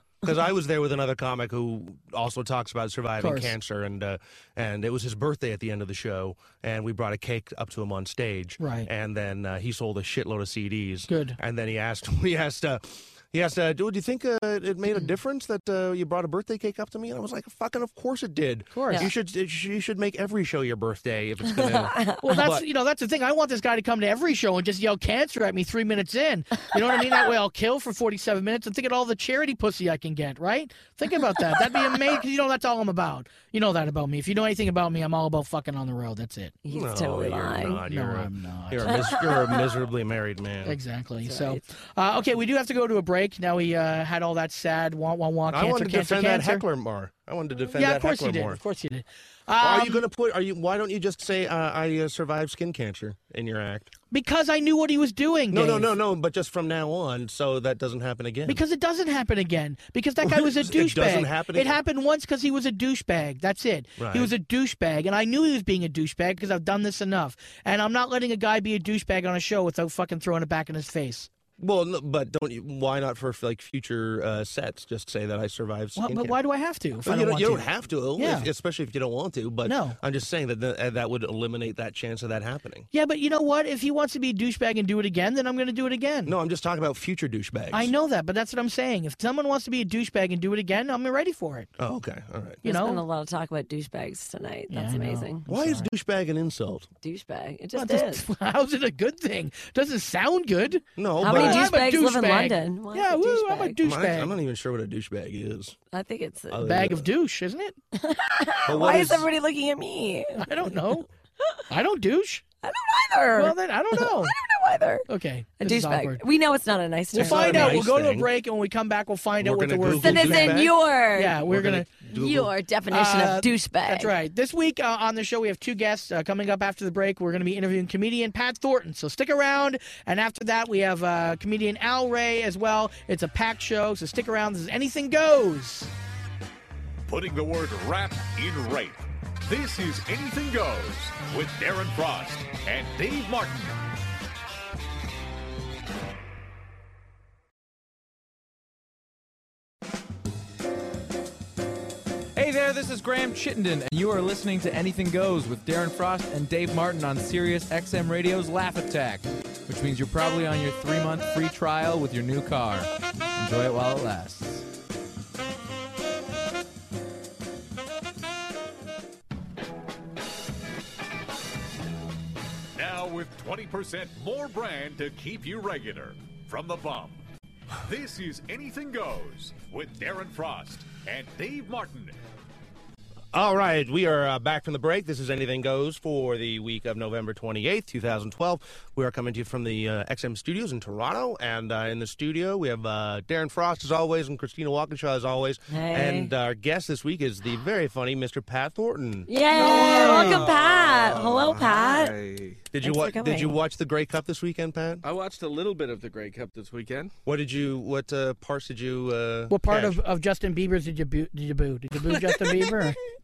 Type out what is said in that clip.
Because I was there with another comic who also talks about surviving course. cancer, and uh, and it was his birthday at the end of the show, and we brought a cake up to him on stage, Right. And then uh, he sold a shitload of CDs. Good. And then he asked, he asked, uh, he asked, uh, "Do do you think uh, it made Mm. a difference that uh, you brought a birthday cake up to me?" And I was like, "Fucking, of course it did. Of course. you should you should make every show your birthday if it's gonna." Well, that's But- you know that's the thing. I want this guy to come to every show and just yell cancer at me three minutes in. You know what I mean? That way I'll kill for forty seven minutes and think of all the charity pussy I can get. Right? Think about that. That'd be amazing. 'cause you know that's all I'm about. You know that about me. If you know anything about me, I'm all about fucking on the road. That's it. He's no, totally you're lying. not. You're, no, a- I'm not. you're a mis- you're a miserably married man. Exactly. That's So, right. uh, okay, we do have to go to a break. Now we uh, had all that sad, want, want, want, I cancer, wanted to cancer, defend cancer. that heckler more. I wanted to defend yeah, that of course heckler you did. more. Of course you did. Are Um, you going to put? Are you? Why don't you just say uh, I uh, survived skin cancer in your act? because I knew what he was doing. No, no, Dave. no, no. But just from now on, so that doesn't happen again. Because it doesn't happen again. Because that guy was a It douchebag. doesn't happen It again. happened once because he was a douchebag. That's it. Right. He was a douchebag, and I knew he was being a douchebag because I've done this enough. And I'm not letting a guy be a douchebag on a show without fucking throwing it back in his face. well, no, but don't you? Why not for like future uh, sets? Just say that I survived skin Why- but cancer. why do I have to? If I you don't don't, want you to? don't have to, if- Yeah. especially if you don't want to. But No. I'm just saying that th- uh, that would eliminate that chance of that happening. Yeah, but you know what? If he wants to be a douchebag and do it again, then I'm going to do it again. No, I'm just talking about future douchebags. I know that, but that's what I'm saying. If someone wants to be a douchebag and do it again, I'm ready for it. Oh, okay, all right. You There's been know? a lot of talk about douchebags tonight. Yeah, That's I know. amazing. Why is douchebag an insult? Douchebag. It Well, just that's- is. How's it a good thing? Doesn't sound good. No, How but many I'm a douchebags live in douchebag. London? Why yeah, a woo, I'm a I'm douchebag? not- douchebag. I'm not even sure what a douchebag is. I think it's. Other bag than- of douche, isn't it? But Uh, what Why is everybody looking at me? I don't know. I don't douche. Either. Well, then I don't know. I don't know either. Okay, A this is awkward. douchebag. We know it's not a nice We'll term. find out. nice we'll go to a thing. break, and when we come back, we'll find We're out what the gonna word. Google Then is. it's in douchebag? your Yeah, we're, gonna. your definition Uh, of douchebag. That's right. This week uh, on the show, we have two guests uh, coming up after the break. We're going to be interviewing comedian Pat Thornton, so stick around. And after that, we have uh, comedian Al Ray as well. It's a packed show, so stick around. This is Anything Goes. Putting the word rap in rape. This is Anything Goes with Darren Frost and Dave Martin. Hey there, this is Graham Chittenden, and you are listening to Anything Goes with Darren Frost and Dave Martin on Sirius XM Radio's Laugh Attack, which means you're probably on your three month free trial with your new car. Enjoy it while it lasts. Now with 20% more brand to keep you regular from the bum. This is Anything Goes with Darren Frost and Dave Martin. All right, we are uh, back from the break. This is Anything Goes for the week of November 28th, 2012. We are coming to you from the uh, XM studios in Toronto. And uh, in the studio, we have uh, Darren Frost, as always, and Christina Walkinshaw, as always. Hey. And our guest this week is the very funny Mr. Pat Thornton. Yeah. Welcome, Pat. Oh, Hello, Pat. Hi. Did you Thanks watch? for Did you coming. watch the Grey Cup this weekend, Pat? I watched a little bit of the Grey Cup this weekend. What did you? What uh, parts did you? Uh, What part catch? of, of Justin Bieber's did you boo? Did you boo? Did you boo Justin Bieber?